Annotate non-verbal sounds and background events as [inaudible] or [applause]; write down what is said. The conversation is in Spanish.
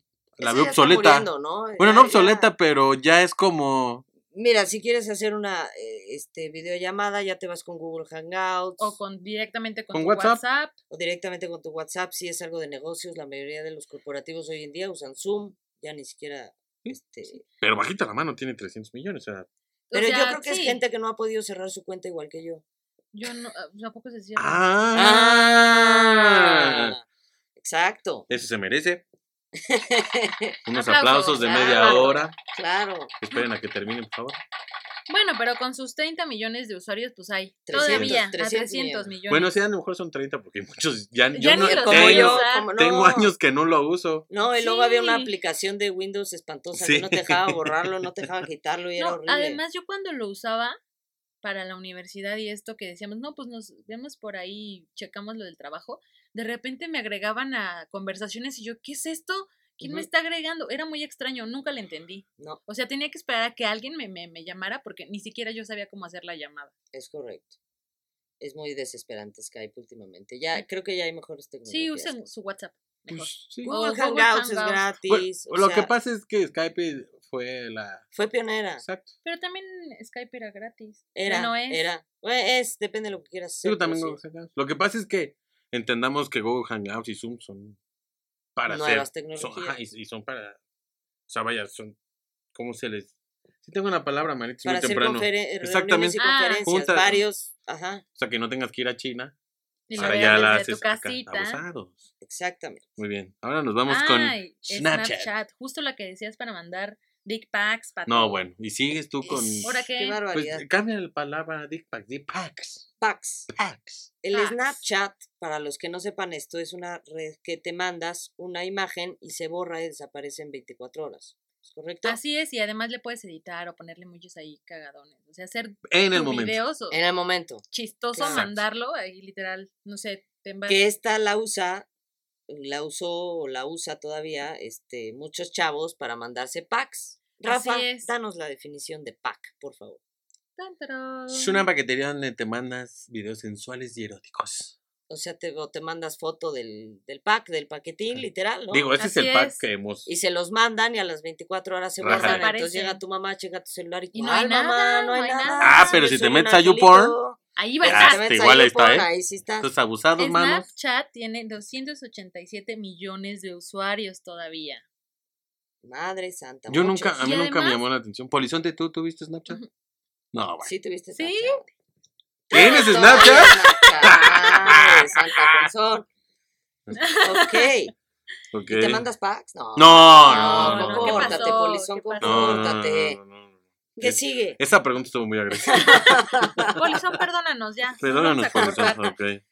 la Esa veo ya está obsoleta. muriendo, ¿no? Bueno, Ya- no ya- obsoleta, pero ya es como... Mira, si quieres hacer una eh, este, videollamada, ya te vas con Google Hangouts. O con, directamente con, Con tu WhatsApp. WhatsApp. o directamente con tu WhatsApp, si es algo de negocios, la mayoría de los corporativos hoy en día usan Zoom, ya ni siquiera este, Pero bajita la mano, tiene 300 millones. O sea, O pero yo sea, creo que es sí, gente que no ha podido cerrar su cuenta igual que yo. Yo no, ah, tampoco se cierra. ¡Ah! Exacto. Eso se [laughs] merece. Unos aplausos Aplausos, de bravo. media hora. Claro. Esperen a que terminen, por favor. Bueno, pero con sus 30 millones de usuarios, pues hay 300, todavía 300 a 300 millones. Bueno, sí, a lo mejor son 30 porque [laughs] muchos ya, Ya yo no ni los tengo, voy a usar. como tengo no. años que no lo uso. No, y luego había una Sí. aplicación de Windows espantosa Sí. que no te [laughs] dejaba borrarlo, no te dejaba quitarlo y era No, horrible. además yo cuando lo usaba para la universidad y esto que decíamos, no, pues nos vemos por ahí, checamos lo del trabajo, de repente me agregaban a conversaciones y yo, ¿qué es esto? ¿Quién me Ujú. está agregando? Era muy extraño, nunca le entendí. No, O sea, tenía que esperar a que alguien me, me- me llamara porque ni siquiera yo sabía cómo hacer la llamada. es correcto. Es muy desesperante Skype últimamente. Ya, creo que ya hay mejores tecnologías. Sí, usen su WhatsApp. Mejor. Pues, sí. Google, Google Hangouts es Hangouts. gratis. Bueno, lo o sea, Ah, que pasa es que Skype fue la... Fue pionera. Exacto. Pero también Skype era gratis. Era, Bueno, es. era. Bueno, es, depende de lo que quieras hacer. Digo, también pero Google Hangouts. Lo que pasa es que entendamos que Google Hangouts y Zoom son para hacer... Nuevas son- ajá, tecnologías. y, y son para... O sea, vaya, son... ¿Cómo se les...? Sí tengo una palabra, manito, es para muy hacer temprano. O conferen- reuniones Exactamente. y Ah. conferencias. Juntas. Varios, ajá, sea, que no tengas que ir a China. Y lo Ahora veas ya la desde tu haces acá, casita. abusados. exactamente. Muy bien. Ahora nos vamos con... Ay, Snapchat. Justo la que decías para mandar dick packs. Para No, todo. bueno. Y sigues tú con... Es- Ahora qué que- Pues barbaridad. cambia la palabra dick pack, dick packs. Packs. Packs. El Packs. Snapchat, para los que no sepan esto, es una red que te mandas una imagen y se borra y desaparece en 24 horas. ¿Es correcto? Así es, y además le puedes editar o ponerle muchos ahí cagadones. O sea, hacer En el tus momento. videos o En el momento. chistoso, Eh, Claro. mandarlo ahí literal, no sé, te envas- Que esta la usa, la usó o la usa todavía este, muchos chavos para mandarse packs. Así Rafa, es. danos la definición de pack, por favor. Tan, tarán. Es una paquetería donde te mandas videos sensuales y eróticos. O sea, te, o te mandas foto del, del pack, del paquetín, Ajá. literal, ¿no? Digo, ese es Así el pack es. que hemos. y se los mandan y a las 24 horas se Rájale. borran. Entonces Desaparecen. llega tu mamá, checa tu celular y, Y no hay "¿Cuál, mamá? nada, Pues, no hay nada. Ah, pero Yo si te soy un metes a angelito". YouPorn, Ahí va a Pero Ah, si estar. te metes igual a ahí está, YouPorn, ¿eh? ahí sí está. Los abusados, manos. Snapchat tiene 287 millones de usuarios todavía. Madre santa. Yo muchos. nunca, a mí Y nunca me además- llamó la atención. Polizonte, ¿tú tuviste Snapchat? Ujú. No, vaya. Sí tuviste ¿Sí? Snapchat. ¿Tienes Todavía Snapchat? [laughs] Snapchat. Madre santa corazón. Ok. Ok. ¿Y te mandas packs? No. No, no, No, no. no, ¿qué compórtate, pasó? polizón, ¿Qué pasó? No, no, no, compórtate. no, no, no. ¿Qué sigue? Esa pregunta estuvo muy agresiva. [laughs] Polizón, perdónanos ya. nos Perdónanos, vamos a polizón. acordar. Ok.